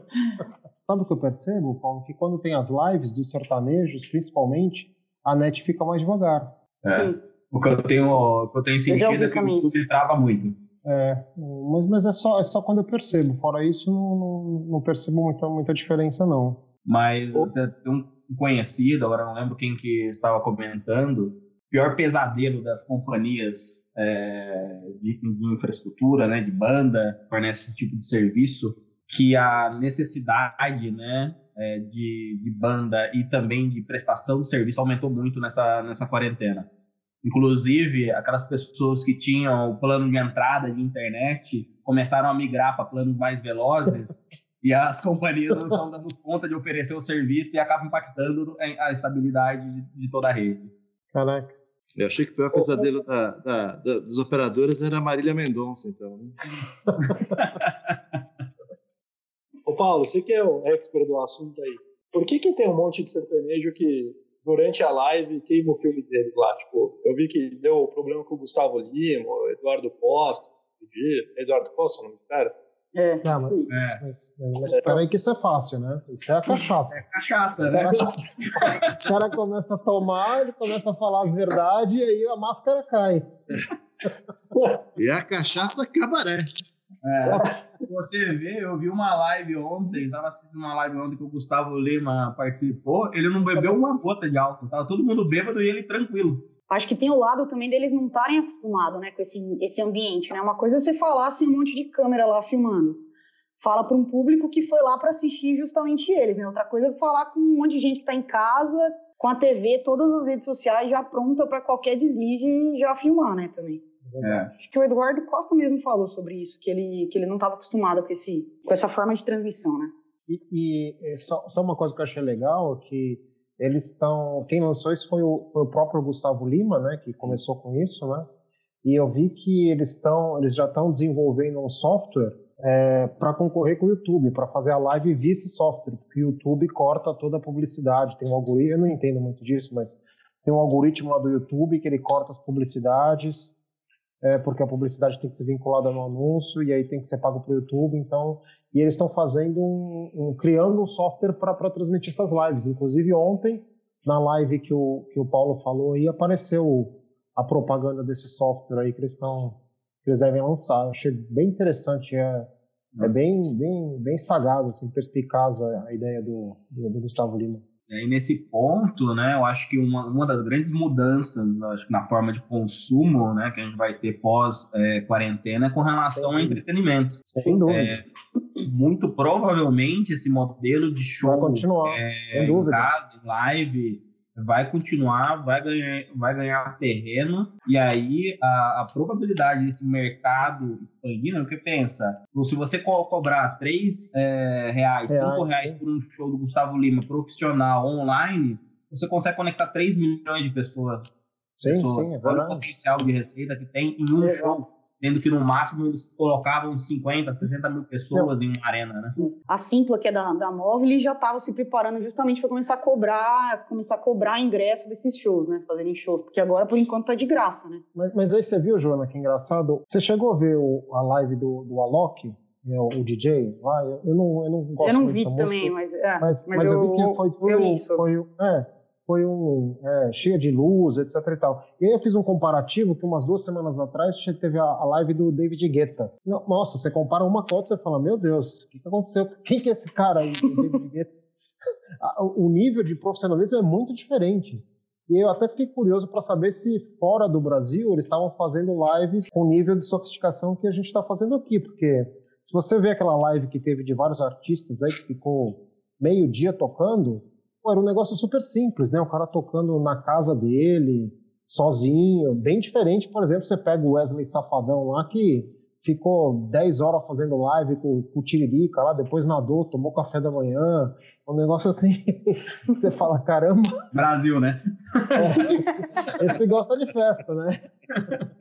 Sabe o que eu percebo, Paulo? Que quando tem as lives dos sertanejos, principalmente, a net fica mais devagar. É. Sim. O que eu tenho, o que eu tenho sentido é que o YouTube trava muito. É, mas, mas é, só, é só quando eu percebo. Fora isso, não, não, não percebo muita, muita diferença, não. Mas tem um conhecido, agora não lembro quem que estava comentando, pior pesadelo das companhias é, de, de, infraestrutura, né, de banda, fornece esse tipo de serviço, que a necessidade, né, é, de, de, banda e também de prestação de serviço aumentou muito nessa, nessa quarentena. Inclusive, aquelas pessoas que tinham o plano de entrada de internet começaram a migrar para planos mais velozes e as companhias não estão dando conta de oferecer o serviço e acabam impactando a estabilidade de, de toda a rede. Caraca. Eu achei que o pior pesadelo da, da, da, dos operadores era a Marília Mendonça, então. Né? Ô Paulo, você que é o expert do assunto aí, por que que tem um monte de sertanejo que durante a live queima o filme deles lá? Tipo, eu vi que deu problema com o Gustavo Lima, Eduardo Costa, Eduardo Costa, o nome do cara? É, não, mas, é. mas, mas espera aí que isso é fácil, né? Isso é a cachaça. É cachaça, né? O cara começa a tomar, ele começa a falar as verdades e aí a máscara cai. e a cachaça cabaré. É, você vê, eu vi uma live ontem, tava assistindo uma live ontem que o Gustavo Lima participou, ele não bebeu uma gota de álcool, tava todo mundo bêbado e ele tranquilo acho que tem o lado também deles não estarem acostumados, né, com esse, esse ambiente, né? Uma coisa é você falar sem um monte de câmera lá filmando. Fala para um público que foi lá para assistir justamente eles, né? Outra coisa é falar com um monte de gente que está em casa, com a TV, todas as redes sociais já pronta para qualquer deslize e já filmar, né, também. É. Acho que o Eduardo Costa mesmo falou sobre isso, que ele, que ele não estava acostumado com, esse, com essa forma de transmissão, né? E, e é só, só, uma coisa que eu achei legal, que eles estão. Quem lançou isso foi o, foi o, próprio Gustavo Lima, né? Que começou com isso, né? E eu vi que eles estão, eles já estão desenvolvendo um software é, para concorrer com o YouTube, para fazer a live via esse software, porque o YouTube corta toda a publicidade. Tem um algoritmo, eu não entendo muito disso, mas tem um algoritmo lá do YouTube que ele corta as publicidades é, porque a publicidade tem que ser vinculada no anúncio e aí tem que ser pago para o YouTube. Então, e eles estão fazendo um, um, criando um software para transmitir essas lives. Inclusive ontem na live que o que o Paulo falou aí apareceu a propaganda desse software aí que eles estão que eles devem lançar. Eu achei bem interessante, é, é bem bem bem sagaz, assim, perspicaz a, a ideia do, do, do Gustavo Lima. E aí, nesse ponto, né, eu acho que uma, uma das grandes mudanças na forma de consumo né, que a gente vai ter pós-quarentena é, é com relação Sim. ao entretenimento. Sem dúvida. É, muito provavelmente esse modelo de show vai continuar, é, em casa, em live, vai continuar, vai ganhar, vai ganhar terreno, e aí a, a probabilidade desse mercado expandir, né, porque pensa, se você co cobrar 3 é, reais, 5 reais por um show do Gustavo Lima profissional online, você consegue conectar 3 milhões de pessoas. Sim, pessoas. sim, é Olha o potencial de receita que tem em um show tendo que no máximo eles colocavam 50, 60 mil pessoas Não. em uma arena, né? A Simpla, que é da, da Móvel, já estava se preparando justamente para começar a cobrar, começar a cobrar ingresso desses shows, né? Fazerem shows, porque agora por enquanto tá de graça, né? Mas, mas aí você viu, Joana, que engraçado? Você chegou a ver o, a live do, do Alok? É, o, o DJ lá, eu, eu, não, eu não gosto Eu não vi também, mas, é, mas, mas, mas eu, eu, vi que foi, foi, eu foi, foi, é, foi um é, cheia de luz, etc e tal. E aí eu fiz um comparativo que umas duas semanas atrás teve a, a live do David Guetta. Nossa, você compara uma outra e fala, meu Deus, o que, que aconteceu? Quem que é esse cara aí, o David Guetta? o nível de profissionalismo é muito diferente. E eu até fiquei curioso para saber se fora do Brasil eles estavam fazendo lives com o nível de sofisticação que a gente está fazendo aqui, porque se você vê aquela live que teve de vários artistas aí que ficou meio dia tocando, Pô, era um negócio super simples, né? O cara tocando na casa dele, sozinho, bem diferente, por exemplo, você pega o Wesley Safadão lá, que ficou 10 horas fazendo live com, com o Tiririca lá, depois nadou, tomou café da manhã, um negócio assim, você fala, caramba. Brasil, né? É, esse gosta de festa, né?